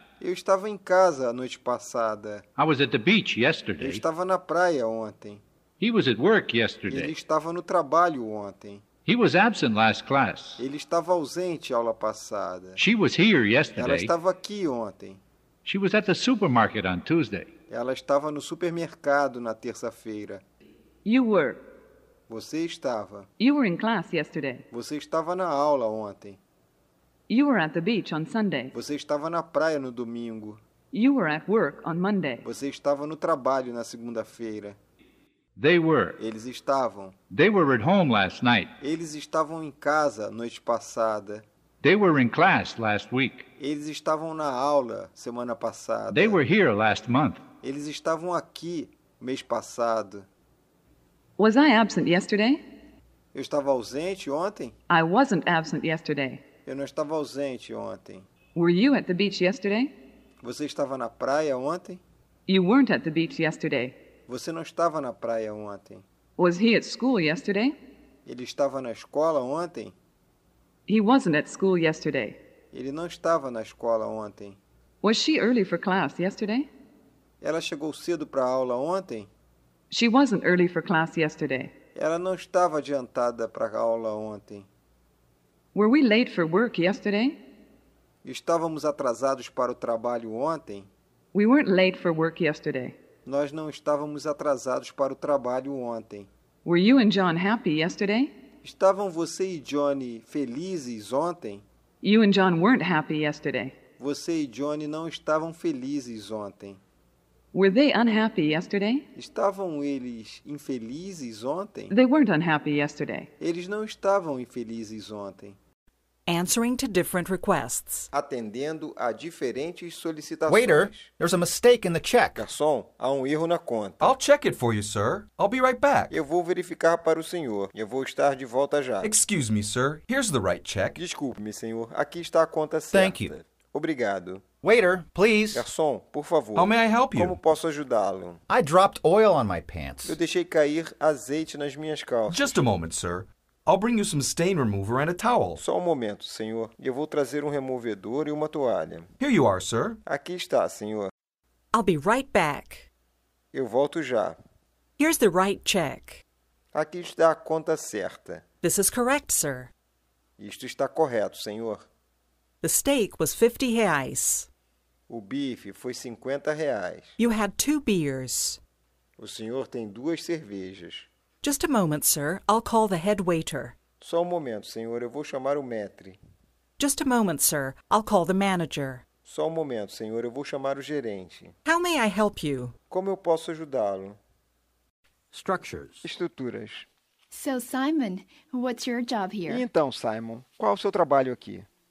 Eu estava em casa a noite passada. I was at the beach Eu yesterday. estava na praia ontem. He was at work Ele yesterday. estava no trabalho ontem. He was absent last class. Ele estava ausente aula passada. She was here Ela yesterday. estava aqui ontem. She was at the supermarket on Tuesday. Ela estava no supermercado na terça-feira. You were. Você estava. You were in class yesterday. Você estava na aula ontem. You were at the beach on Sunday. Você estava na praia no domingo. You were at work on Monday. Você estava no trabalho na segunda-feira. They were. Eles estavam. They were at home last night. Eles estavam em casa noite passada. They were in class last week. Eles estavam na aula semana passada. They were here last month. Eles estavam aqui mês passado. Was I absent yesterday? Eu estava ausente ontem? I wasn't absent yesterday. Eu não estava ausente ontem. Were you at the beach yesterday? Você estava na praia ontem? You weren't at the beach yesterday. Você não estava na praia ontem. Was he at school yesterday? Ele estava na escola ontem? He wasn't at school yesterday. Ele não estava na escola ontem. Was she early for class yesterday? Ela chegou cedo para a aula ontem? She wasn't early for class yesterday. Ela não estava adiantada para a aula ontem. Were we late for work yesterday? Estávamos atrasados para o trabalho ontem? We weren't late for work yesterday. Nós não estávamos atrasados para o trabalho ontem. Were you and John happy yesterday? Estavam você e Johnny felizes ontem? You and John weren't happy yesterday. Você e Johnny não estavam felizes ontem. Were they unhappy yesterday? Estavam eles infelizes ontem? They weren't unhappy yesterday. Eles não estavam infelizes ontem. Answering to different requests. Atendendo a diferentes solicitações. Waiter, there's a mistake in the check. Garçom, há um erro na conta. I'll check it for you, sir. I'll be right back. Eu vou verificar para o senhor. Eu vou estar de volta já. Excuse me, sir. Here's the right check. Desculpe-me, senhor. Aqui está a conta certa. Thank you. Obrigado. Waiter, please. Garçom, por favor. How may I help you? Como posso ajudá-lo? I dropped oil on my pants. Eu deixei cair azeite nas minhas calças. Just a moment, sir. I'll bring you some stain remover and a towel. Só um momento, senhor. Eu vou trazer um removedor e uma toalha. Here you are, sir. Aqui está, senhor. I'll be right back. Eu volto já. Here's the right check. Aqui está a conta certa. This is correct, sir. Isto está correto, senhor. The steak was 50 reais. O bife foi 50 reais. You had two beers. O senhor tem duas cervejas. Just a moment, sir. I'll call the head waiter. Só um momento, senhor. Eu vou chamar o maître. Just a moment, sir. I'll call the manager. Só um momento, senhor. Eu vou chamar o gerente. How may I help you? Como eu posso ajudá-lo? Structures. Estruturas. So, Simon, what's your job here? então, Simon, qual o seu trabalho aqui?